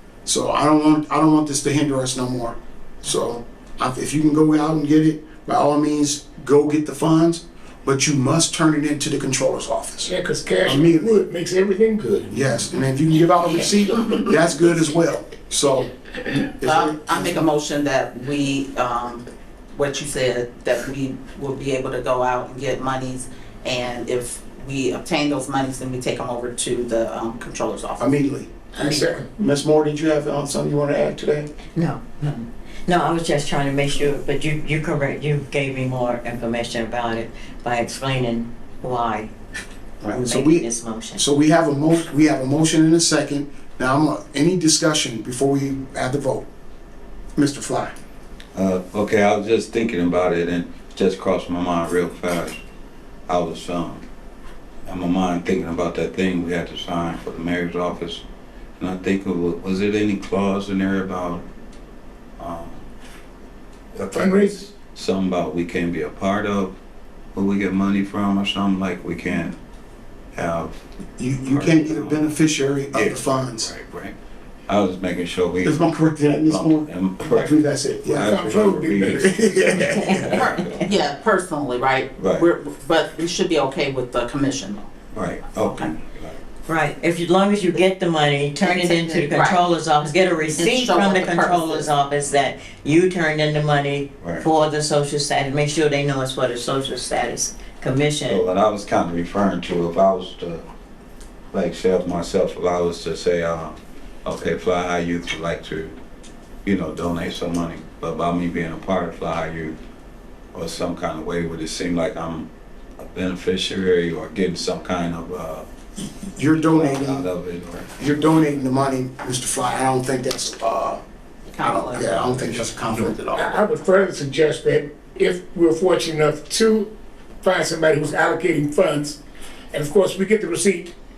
So I don't want I don't want this to hinder us no more. So I- if you can go out and get it, by all means, go get the funds, but you must turn it into the controller's office. Yeah, cause cash I mean- and wood makes everything good. Yes, and if you can give out a receipt, that's good as well. So is Um, there- I make a motion that we, um, what you said, that we will be able to go out and get monies. And if we obtain those monies, then we take them over to the, um, controller's office. immediately. I second. Ms. Moore, did you have uh, something you want to add today? No, no. No, I was just trying to make sure, but you, you correct, you gave me more information about it by explaining why we're Right. So making we this motion. so we have a mo we have a motion and a second. Now I'm uh, any discussion before we have the vote. Mr. Fly. Uh, okay, I was just thinking about it and just crossed my mind real fast. I was, um, in my mind thinking about that thing we had to sign for the mayor's office. And I think, it wa- was it any clause in there about, um, I think Fundraise? Something about we can't be a part of, who we get money from or something like we can't have. You, you can't be the beneficiary of the funds. Right, right. I was making sure we. Is my correct in that, Ms. Moore? Um, I Correct. believe that's it, yeah. I remember reading. Per- Yeah, personally, right? Right. We're, but we should be okay with the commission though. Right, okay. Right, if, you- as long as you get the money, turn it into the Right. controller's office, get a receipt show from what the the purpose is. controller's office that you turned in the money Right. for the social status, make sure they know it's for the social status So uh, commission. what I was kind of referring to, if I was to, like, self myself, if I was to say, uh, okay, Fly High Youth would like to, you know, donate some money, but by me being a part of Fly High Youth, or some kind of way, would it seem like I'm a beneficiary or getting some kind of, uh, You're out donating, of it, or? you're donating the money, Mr. Fly, I don't think that's, uh, I don't, yeah, I don't think that's a conflict at all. I, I would further suggest that if we're fortunate enough to find somebody who's allocating funds, and of course, we get the receipt,